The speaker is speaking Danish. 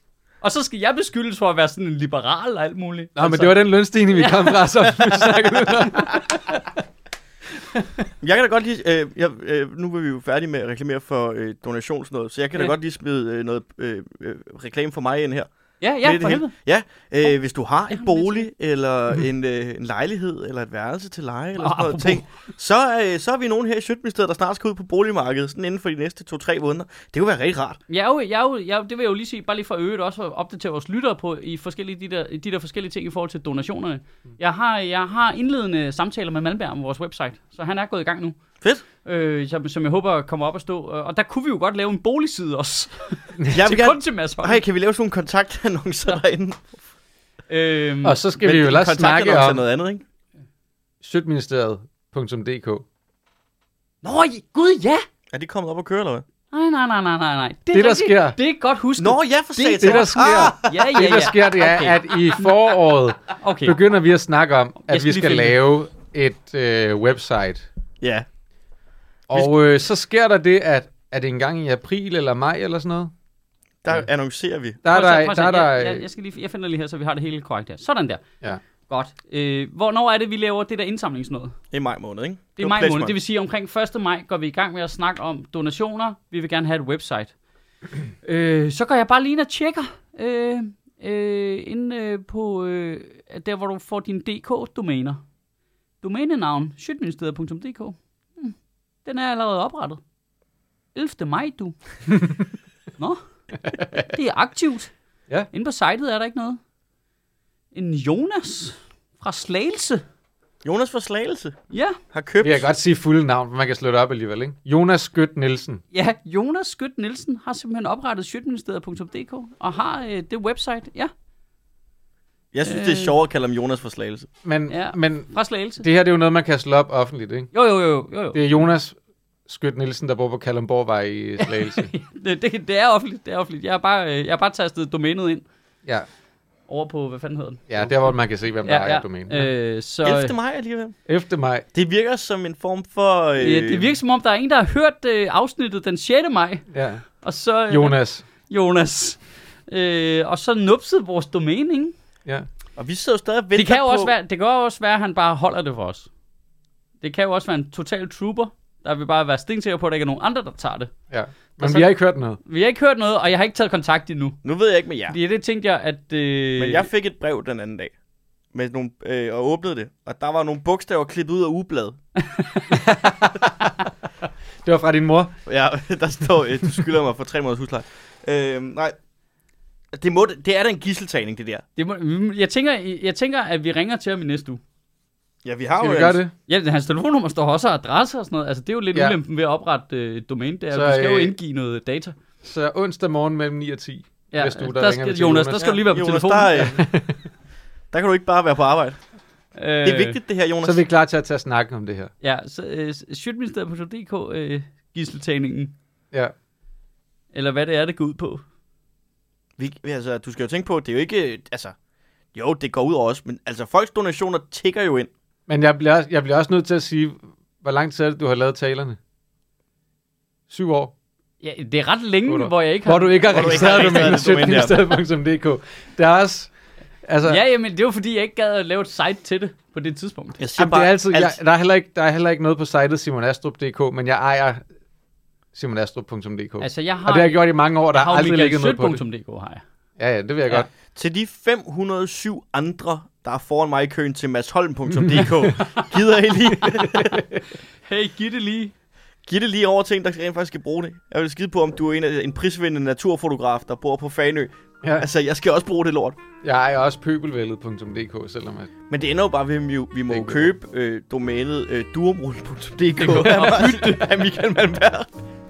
Og så skal jeg beskyldes for at være sådan en liberal og alt muligt. Nå, altså, men det var den lønstigning, vi kom fra, som vi snakkede om. Jeg kan da godt lige, øh, jeg, øh, nu er vi jo færdige med at reklamere for øh, donationsnød, så jeg kan da Ja. godt lige smide øh, noget øh, øh, reklame for mig ind her. Ja, ja, det for helvede. Ja, øh, hvis du har en bolig, eller en, øh, en lejlighed, eller et værelse til leje, eller sådan noget ting, så, øh, så er vi nogen her i Sjøtministeriet, der snart skal ud på boligmarkedet, sådan inden for de næste to-tre måneder. Det kunne være rigtig rart. Er jo, er jo, jo- det vil jeg jo lige sige, bare lige for øvrigt også at opdatere vores lyttere på i forskellige, de, der, de der forskellige ting i forhold til donationerne. Jeg har, jeg har indledende samtaler med Malmberg om vores website, så han er gået i gang nu. Fedt. Øh, som, som jeg håber kommer op at stå. Og der kunne vi jo godt lave en boligside også. Jeg til vil gerne... kun til Mads Holm. Hej, kan vi lave sådan nogle kontaktannoncer ja. derinde? Øhm, Og så skal vi jo ellers snakke om noget andet, ikke? Sjøtministeriet.dk. Nå, gud ja! Er de kommet op og køre, eller hvad? Nej, nej, nej, nej, nej, nej. Det, der rigtigt. sker- Det er godt husket. Nå, ja, for Det- satan. Det, der sker, Ja, ja, det, der ja. sker, det er, Okay. at i foråret Okay. begynder vi at snakke om, at skal vi skal lave et øh, website. Ja. Og øh, så sker der det, at er det en gang i april eller maj eller sådan noget? Der annoncerer vi. Der er Prøv at se, der, prøv at se. der, er der, jeg, jeg, jeg, skal lige, jeg finder lige her, så vi har det hele korrekt her. Sådan der. ja. Godt. Øh, hvornår er det, vi laver det der indsamlingsnøde? Det er maj måned, ikke? Det er maj måned. Det vil sige, omkring 1. maj går vi i gang med at snakke om donationer. Vi vil gerne have et website. øh, så går jeg bare lige ind og tjekker. Øh, øh, inde øh, på øh, der, hvor du får dine DK-domæner. Domænenavn, sjøtministeriet.dk. Den er allerede oprettet. 11. maj, du. Nå, det er aktivt. Ja. Inde på sitet er der ikke noget. En Jonas fra Slagelse. Jonas for Slagelse Ja, har købt... Vi kan godt sige fulde navn, for man kan slå det op alligevel, ikke? Jonas Skødt Nielsen. Ja, Jonas Skødt Nielsen har simpelthen oprettet sjøtministeriet.dk og har øh, det website, ja, Jeg synes, det er Øh. sjovt at kalde ham Jonas for Slagelse. Men, Ja. men fra Slagelse. det her det er jo noget, man kan slå op offentligt, ikke? Jo, jo, jo, jo, jo. Det er Jonas Skødt Nielsen, der bor på Kalundborgvej i Slagelse. Det, det, det er offentligt, det er offentligt. Jeg har bare, øh, jeg har bare tastet domænet ind ja. over på, hvad fanden hedder den? ja, der hvor man kan se, hvem der ejer domænet. Ja. Øh, så, 11. maj alligevel. Efter maj. Det virker som en form for... Øh, ja, det virker som om, der er en, der har hørt øh, afsnittet den 6. maj, Ja. og så... Øh, Jonas. Jonas. Øh, og så nupsede vores domæne, ikke? Ja. Og vi sidder jo stadig og venter Det kan jo på... også være, det kan jo også være, at han bare holder det for os. Det kan jo også være en total trooper, der vil bare være stensikker på, at der ikke er nogen andre, der tager det. ja. Men så- vi har ikke hørt noget. Vi har ikke hørt noget, og jeg har ikke taget kontakt endnu. Nu ved jeg ikke med jer. Fordi det tænkte jeg, at... Øh, Men jeg fik et brev den anden dag. Med nogle, øh, og åbnede det. Og der var nogle bogstaver klippet ud af ugebladet. Det var fra din mor. Ja, der står, øh, du skylder mig for tre måneders husleje. Øh, nej. Det, må, det er da en gisseltagning, det der. det må, jeg, tænker, jeg tænker, at vi ringer til ham i næste uge. Ja, vi har Skal jo... vi gøre det? Ja, hans telefonnummer står også og adresse og sådan noget. Altså, det er jo lidt Ja. ulempen ved at oprette øh, et domæne. Det er, Så, vi skal jo øh, indgive noget data. Så onsdag morgen mellem 9 og 10. Ja, hvis du, der der skal, Jonas, Jonas. der skal du lige være på Jonas, telefonen. Der, øh, der kan du ikke bare være på arbejde. øh, Det er vigtigt, det her, Jonas. Så er vi klar til at tage snak om det her. Ja, så øh, sjøtministeriet.dk øh, gisseltagningen. Ja. Eller hvad det er, det går ud på. Vi, altså, du skal jo tænke på, det er jo ikke... Altså, jo, det går ud over os, men altså, folks donationer tigger jo ind. Men jeg bliver, jeg bliver også nødt til at sige, hvor lang tid er det, du har lavet talerne? Syv år. Ja, det er ret længe, Hvor du- hvor jeg ikke har... Hvor du ikke har registreret domænet det er også... Altså, Ja, jamen, det var fordi, jeg ikke gad at lave et site til det på det tidspunkt. Jeg siger Jamen, det er altid, alt, jeg, der, er heller ikke, der er heller ikke noget på sitet simonastrup.dk, men jeg ejer simonastrup.dk. Altså, jeg har... og det har jeg gjort i mange år, der har har aldrig ligget noget på det. Har jeg. Ja, ja, det vil jeg Ja. godt. til de 507 andre, der er foran mig i køen til madsholm.dk, gider I lige Hey, giv det lige. give det lige over til en, der rent faktisk skal bruge det. Jeg vil skide på, om du er en, af- en prisvindende naturfotograf, der bor på Fanø. Ja. Altså, jeg skal også bruge det lort. Jeg ejer også pøbelvældet.dk, selvom at... Men det ender jo bare ved, at vi, vi må er købe øh, domænet øh, duomrulle.dk går af Michael Malmberg.